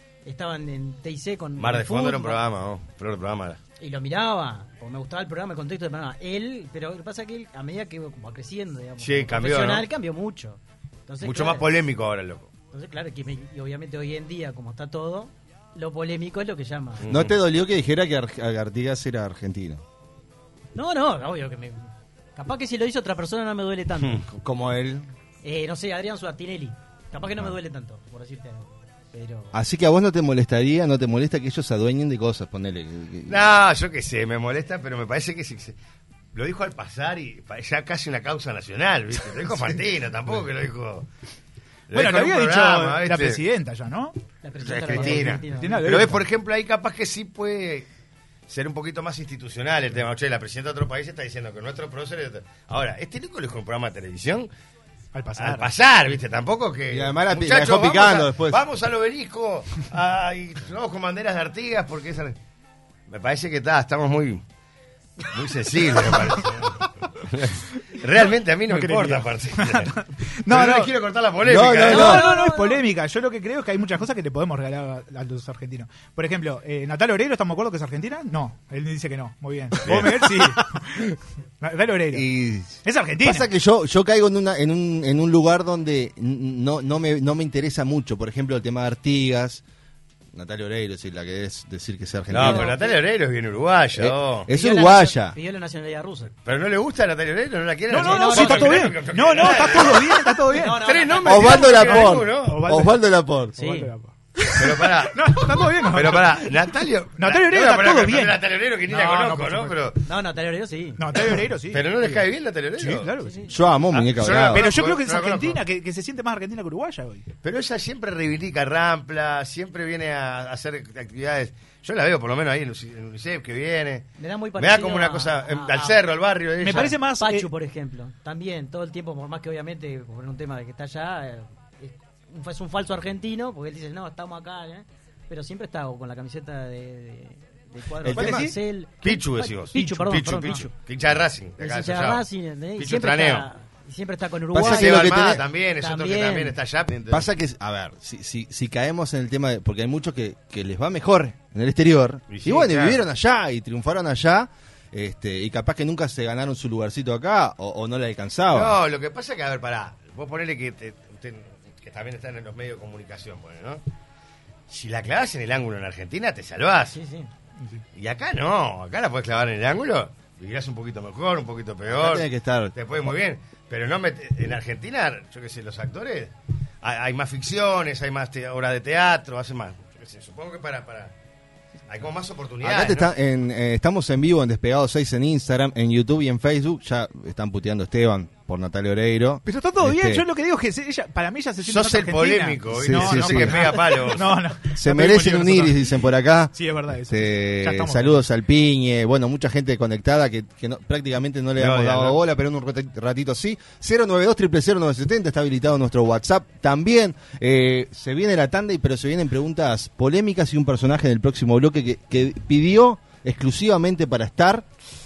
estaban en TIC con... Mar de con Fondo era un fútbol, programa, ¿no? Pero el programa. Y lo miraba, porque me gustaba el programa, el contexto del programa. Él, pero lo que pasa es que él, a medida que va creciendo, digamos, Sí, como cambió, profesional, ¿no? cambió mucho. Entonces, Mucho claro, más polémico ahora, loco. Entonces, claro, que me- y obviamente hoy en día, como está todo, lo polémico es lo que llama. ¿No te dolió que dijera que Ar- Artigas era argentino? No, no, obvio que me... Capaz que si lo hizo otra persona no me duele tanto. Como él. Eh, no sé, Adrián Suartinelli. Capaz que no me Ah. duele tanto, por decirte algo. Pero. Así que a vos no te molestaría, no te molesta que ellos se adueñen de cosas, ponele. que- que- No, yo qué sé, me molesta, pero me parece que si, se- lo dijo al pasar y pa- ya casi una causa nacional, ¿viste? Lo dijo Sí. Fantino, tampoco que lo dijo. dijo Bueno, lo en un había dicho programa, la ¿viste? presidenta ya, ¿no? La O sea, es Cristina. Cristina ¿eh? lo Pero ves, dijo. por ejemplo, ahí capaz que sí puede ser un poquito más institucional el tema. Che, la presidenta de otro país está diciendo que nuestro prócer. Ahora, este loco lo dijo en un programa de televisión. Al Al pasar, ¿viste? Tampoco que. Y además la pi- la Muchachos, dejó vamos picando a- después. Vamos al obelisco a- y no, con banderas de Artigas porque esa. Me parece que está, estamos muy. Muy sensibles, me parece. Realmente a mí no, No me importa, creería. aparte. No, Pero no, no. les quiero cortar la polémica. No, ¿eh? no, no, no es polémica. Yo lo que creo es que hay muchas cosas que le podemos regalar a, a los argentinos. Por ejemplo, eh, Natal Oreiro, ¿estamos de acuerdo que es argentina? No, él dice que no. Muy bien. ¿Vos, Miguel? Sí. Natal Oreiro. Es argentina. Pasa que yo, yo caigo en, una, en, un, en un lugar donde n- no, no, me, no me interesa mucho. Por ejemplo, el tema de Artigas. Natalia Oreiro, si la querés decir que sea argentina. No, pero Natalia Oreiro es bien uruguaya. Eh, oh. es Pidió la uruguaya. nacio- Pidió la nacionalidad rusa. Pero no le gusta a Natalia Oreiro, no la quiere. No, no, no, sí, está todo bien. No, no, está todo bien, está todo bien. Tres nombres. Osvaldo tiramos, Lapor. ninguno. Osvaldo Lapor. Pero pará. No, está todo bien. Pero pará, Natalia. Natalia Oreiro No, está pará, todo pero bien. Natalia Oreiro que ni la No, no, conozco, por ¿no? Pero, No, Natalia Oreiro sí. No, Natalia Oreiro sí. pero no les cae bien Natalia Oreiro. Sí, claro que sí. Yo amo muñeca Ah, yo no- brava. Pero yo Bueno, creo que es no la conozco. argentina, que, que se siente más argentina que uruguaya hoy. Pero ella siempre reivindica Rampla, siempre viene a hacer actividades. Yo la veo por lo menos ahí en UNICEF- en UNICEF que viene. Me da muy Me da parecido como una a- cosa em, a- al a- cerro, al barrio. de ella. Pachu, por ejemplo. También, todo el tiempo, por más que obviamente, por un tema de que está allá, eh, es un, es un falso argentino, porque él dice, no, estamos acá, ¿eh? pero siempre está o con la camiseta de, de, de cuadro. El tema- Marcel- Pichu, decís vos. Pichu, perdón. Pichu, perdón, Pichu. no. Que hincha de Racing. de Es acá de hincha de Callao. Racing, ¿entendés? Y Pichu siempre Traneo. está- y siempre está con Uruguay. Pasa que lo que Almada tenés- también, es otro que También. también está allá. Pasa que, a ver, si, si, si caemos en el tema, de, porque hay muchos que, que les va mejor en el exterior. Y Y, sí, bueno, y claro. vivieron allá y triunfaron allá. Este, y capaz que nunca se ganaron su lugarcito acá o, o no le alcanzaba. No, lo que pasa es que, a ver, pará. Vos ponele que te- usted- que también están en los medios de comunicación, ponele, ¿no? Si la clavas en el ángulo en Argentina, te salvás. Sí, sí. Y acá no, acá la puedes clavar en el ángulo, vivirás un poquito mejor, un poquito peor. Acá tenés que estar. Te puede ir muy bien. Pero no met- en Argentina, yo qué sé, los actores, hay, hay más ficciones, hay más te- obras de teatro, hacen más. Yo qué sé, supongo que para, para. Hay como más oportunidades. Acá te ¿no? está- en, eh, estamos en vivo en Despegado 6 en Instagram, en YouTube y en Facebook. Ya están puteando a Esteban por Natalia Oreiro. Pero está todo bien. Este, Yo lo que digo es que se- ella, para mí ella se siente Sos más el argentina. polémico, hoy Sí, no, sí, no sí. que pega palos. No, no. Se No merecen tengo un ni idea, iris, dicen por acá. Sí, es verdad eso. Este, Ya estamos. saludos al Piñe. Bueno, mucha gente conectada que, que no- prácticamente no le No, hemos ya, dado no. bola, pero en un rati- ratito sí. 092 0970 está habilitado nuestro WhatsApp. También eh, se viene la tanda, y pero se vienen preguntas polémicas y un personaje del próximo bloque que, que pidió exclusivamente para estar